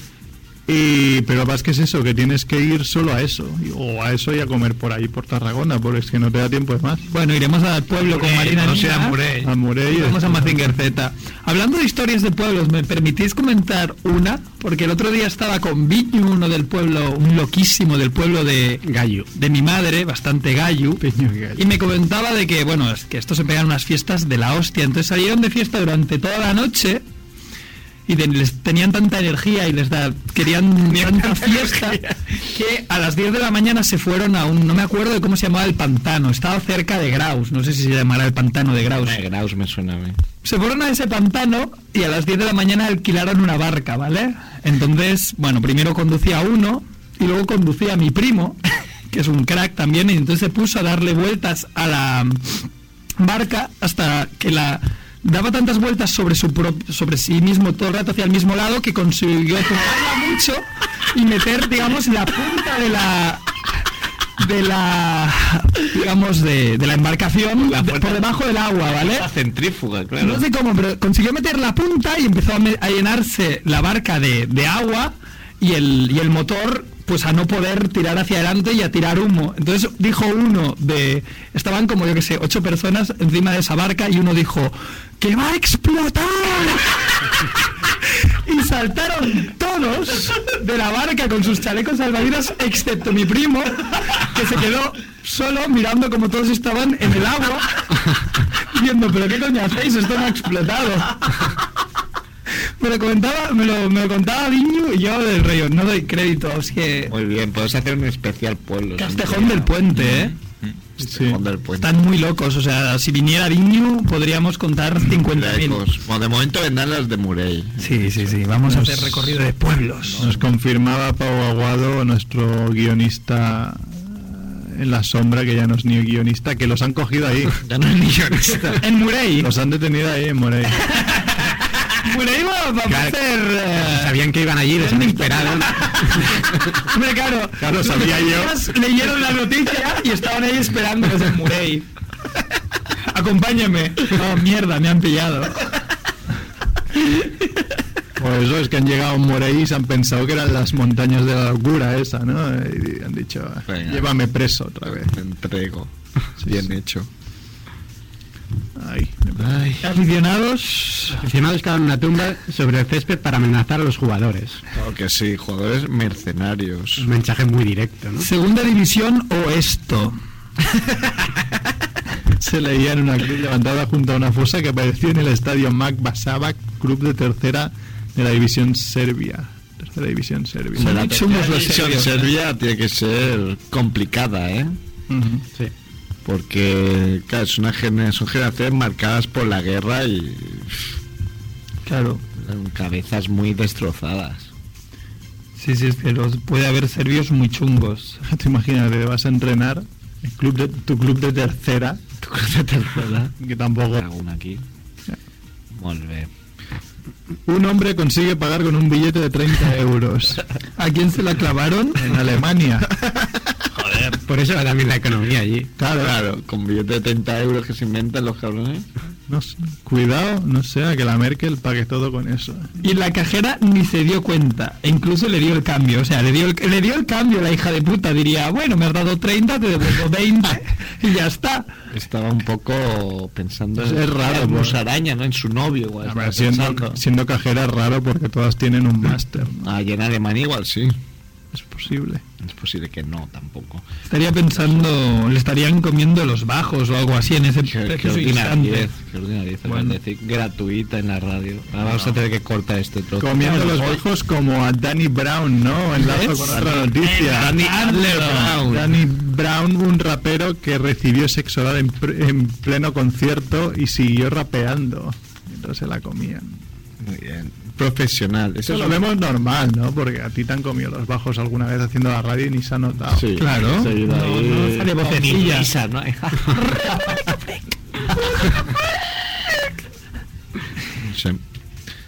Y, pero más que es eso, que tienes que ir solo a eso, y- o a eso y a comer por ahí, por Tarragona, porque es que no te da tiempo de más. Bueno, iremos al pueblo con Marina no sea Nina. Murey. A Morey, Vamos a Mazinger Z. Hablando de historias de pueblos, ¿me permitís comentar una? Porque el otro día estaba con Viñu, uno del pueblo, un loquísimo del pueblo de, Gallo. de mi madre, bastante gallo. Piño y gallo. Y me comentaba de que, bueno, es que esto se pegan unas fiestas de la hostia. Entonces salieron de fiesta durante toda la noche y de- les tenían tanta energía y les da, querían tanta fiesta que a las 10 de la mañana se fueron a un, no me acuerdo de cómo se llamaba el pantano, estaba cerca de Graus, no sé si se llamará el pantano de Graus. Eh, Graus me suena a mí. Se fueron a ese pantano y a las 10 de la mañana alquilaron una barca, ¿vale? Entonces, bueno, primero conducía uno y luego conducía a mi primo, que es un crack también, y entonces se puso a darle vueltas a la barca hasta que la daba tantas vueltas sobre su pro- sobre sí mismo todo el rato hacia el mismo lado que consiguió tomarla mucho y meter, digamos, la punta de la de la digamos de, de la embarcación La de- puerta- por debajo del agua, ¿vale? La centrífuga, claro. No sé cómo, pero consiguió meter la punta y empezó a, me- a llenarse la barca de, de agua y el, y el motor pues a no poder tirar hacia adelante y a tirar humo. Entonces dijo uno de... Estaban como, yo que sé, ocho personas encima de esa barca y uno dijo, ¡que va a explotar! y saltaron todos de la barca con sus chalecos salvavidas, excepto mi primo, que se quedó solo mirando como todos estaban en el agua, diciendo, pero qué coño hacéis, esto no ha explotado. Me lo, comentaba, me, lo, me lo contaba Viñu y yo del rey, no doy crédito, es que... Muy bien, podemos hacer un especial pueblo. Castejón del Puente, ¿eh? sí. Castejón del Puente. Están muy locos, o sea, si viniera Viñu podríamos contar 50.000. Lejos. Bueno, de momento vendrán las de Murey. Sí, sí, sí, vamos a hacer recorrido de pueblos. Nos confirmaba Pau Aguado, nuestro guionista eh, en la sombra, que ya no es ni guionista, que los han cogido ahí. Ya no es guionista. En Murey. Los han detenido ahí en Morey. Murey va, va a Claro. hacer... eh, Sabían que iban allí, les han esperado. Hombre, claro. Claro, sabía yo. Ellos Leyeron la noticia y estaban ahí esperando que se Murey. Acompáñame. No, mierda, me han pillado. Por Pues eso es que han llegado a Morey y se han pensado que eran las montañas de la locura esa, ¿no? Y han dicho, "Ah, Venga. llévame preso otra vez. Te entrego. bien hecho. Ay, Ay. Aficionados. Aficionados cavaron una tumba sobre el césped para amenazar a los jugadores. Claro que sí, jugadores mercenarios. Un mensaje muy directo, ¿no? Segunda división o esto. se leía en una cruz levantada junto a una fosa que apareció en el estadio Mac Basabac, club de tercera de la división serbia. Tercera división serbia. Será La Somos los tercera división serbios, ¿eh? serbia tiene que ser complicada, ¿eh? Ujú. Sí. Porque, claro, es una gener- son generaciones marcadas por la guerra y Claro. con cabezas muy destrozadas. Sí, sí, es que los- puede haber serbios muy chungos. Te imaginas que vas a entrenar el club de, tu club de tercera, ¿Tú crees que te acuerdas? que tampoco. Hago una aquí. Volve. Un hombre consigue pagar con un billete de 30 euros ¿A quién se la clavaron? en Alemania. Por eso va también la economía allí. Claro, con billetes de 30 euros que se inventan los cabrones. No sé. Cuidado, no sea que la Merkel pague todo con eso. Y la cajera ni se dio cuenta. E incluso le dio el cambio. O sea, le dio el, le dio el cambio la hija de puta. Diría, bueno, me has dado 30, te devuelvo 20 y ya está. Estaba un poco pensando en Es raro, en ¿no? Musaraña, ¿no? En su novio, igual. A estaba ver, siendo, pensando. siendo cajera es raro porque todas tienen un máster. ¿no? Ah, y en Alemania igual sí. Es posible. Es posible que no, tampoco. Estaría pensando, le estarían comiendo los bajos o algo así en ese Qué, qué preciso ordinariez, instante. qué ordinariez, Bueno. acabas de decir, gratuita en la radio. Ahora Ah, vamos a tener que cortar este trozo. Comiendo los bajos como a Danny Brown, ¿no? Enlazo ¿Ves? con otra noticia. Danny Adler Brown. Danny Brown, un rapero que recibió sexo oral en, pr- en pleno concierto y siguió rapeando. Entonces se la comían. Muy bien. Profesional. Eso Eso lo es- vemos normal, ¿no? Porque a ti te han comido los bajos alguna vez haciendo la radio y ni se ha notado. Sí, Claro. se ha ido No, ahí. no sale vocecilla. Risa, ¿no? Sí. Ah,